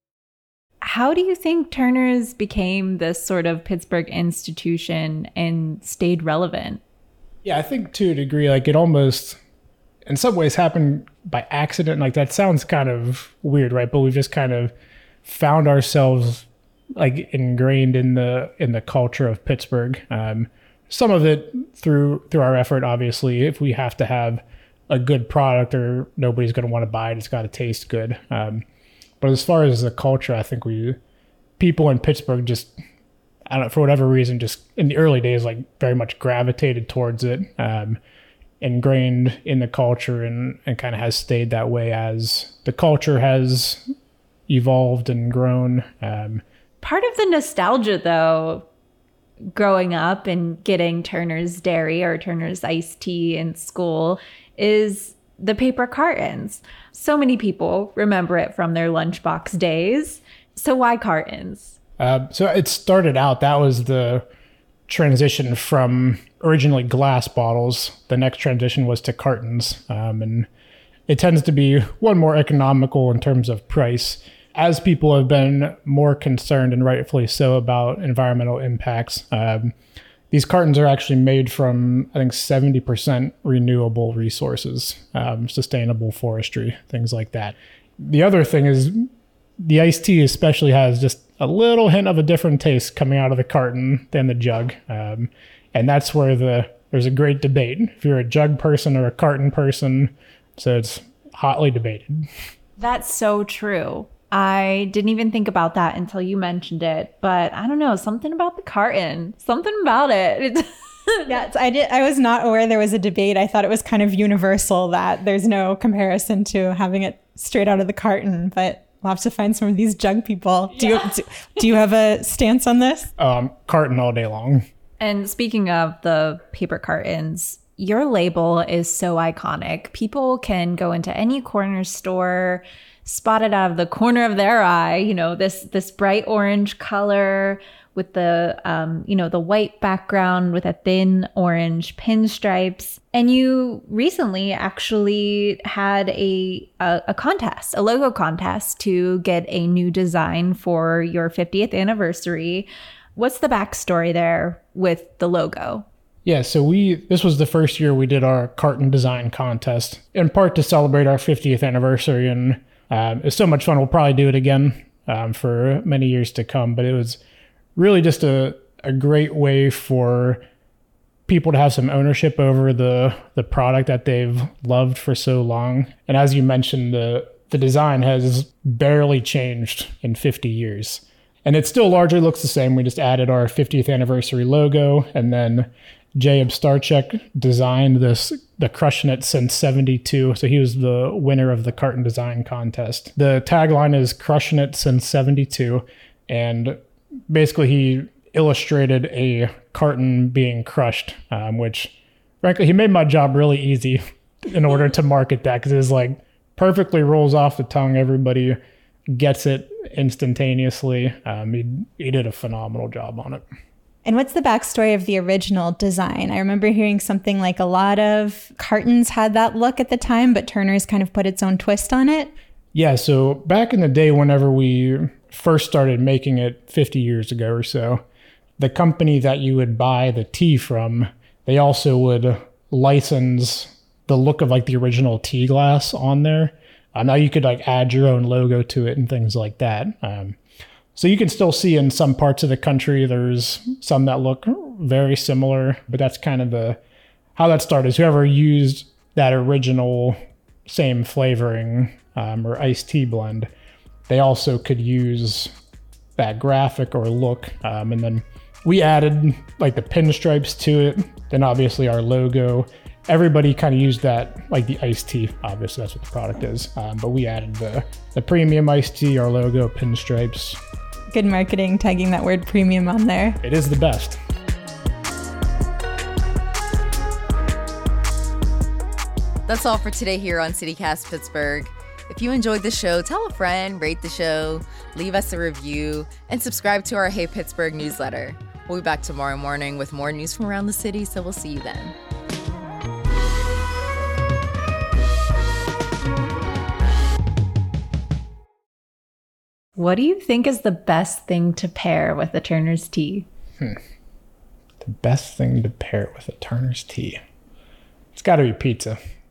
How do you think Turner's became this sort of Pittsburgh institution and stayed relevant? Yeah, I think to a degree, like it almost, in some ways, happened by accident. Like that sounds kind of weird, right? But we just kind of found ourselves like ingrained in the in the culture of Pittsburgh. Um, some of it through through our effort, obviously. If we have to have a good product, or nobody's going to want to buy it, it's got to taste good. Um, but as far as the culture, I think we people in Pittsburgh just I don't for whatever reason, just in the early days, like very much gravitated towards it. Um, ingrained in the culture and, and kind of has stayed that way as the culture has evolved and grown. Um, Part of the nostalgia, though, growing up and getting Turner's Dairy or Turner's iced tea in school is the paper cartons. So many people remember it from their lunchbox days. So, why cartons? Uh, so, it started out, that was the transition from originally glass bottles. The next transition was to cartons. Um, and it tends to be one more economical in terms of price as people have been more concerned and rightfully so about environmental impacts, um, these cartons are actually made from I think 70% renewable resources, um, sustainable forestry, things like that. The other thing is the iced tea especially has just a little hint of a different taste coming out of the carton than the jug, um, and that's where the there's a great debate if you're a jug person or a carton person. So it's hotly debated. That's so true. I didn't even think about that until you mentioned it, but I don't know, something about the carton, something about it. yeah, I did. I was not aware there was a debate. I thought it was kind of universal that there's no comparison to having it straight out of the carton. But we'll have to find some of these jug people. Do you do, do you have a stance on this? Um, carton all day long. And speaking of the paper cartons, your label is so iconic. People can go into any corner store spotted out of the corner of their eye, you know, this this bright orange color with the um, you know the white background with a thin orange pinstripes. And you recently actually had a, a, a contest, a logo contest to get a new design for your 50th anniversary. What's the backstory there with the logo? Yeah, so we this was the first year we did our carton design contest, in part to celebrate our 50th anniversary and um, it's so much fun. We'll probably do it again um, for many years to come. But it was really just a, a great way for people to have some ownership over the the product that they've loved for so long. And as you mentioned, the the design has barely changed in 50 years. And it still largely looks the same. We just added our 50th anniversary logo and then Jacob Starchek designed this the Crushing It since 72. So he was the winner of the carton design contest. The tagline is Crushing It since 72. And basically, he illustrated a carton being crushed, um, which frankly, he made my job really easy in order to market that because it's like perfectly rolls off the tongue. Everybody gets it instantaneously. Um, he, he did a phenomenal job on it. And what's the backstory of the original design? I remember hearing something like a lot of cartons had that look at the time, but Turner's kind of put its own twist on it. Yeah, so back in the day, whenever we first started making it 50 years ago or so, the company that you would buy the tea from, they also would license the look of like the original tea glass on there. Uh, now you could like add your own logo to it and things like that. Um, so you can still see in some parts of the country, there's some that look very similar, but that's kind of the how that started. Whoever used that original same flavoring um, or iced tea blend, they also could use that graphic or look. Um, and then we added like the pinstripes to it, then obviously our logo. Everybody kind of used that, like the iced tea. Obviously, that's what the product is. Um, but we added the the premium iced tea, our logo, pinstripes, Good marketing, tagging that word premium on there. It is the best. That's all for today here on CityCast Pittsburgh. If you enjoyed the show, tell a friend, rate the show, leave us a review, and subscribe to our Hey Pittsburgh newsletter. We'll be back tomorrow morning with more news from around the city, so we'll see you then. What do you think is the best thing to pair with a Turner's tea? Hmm. The best thing to pair with a Turner's tea. It's got to be pizza.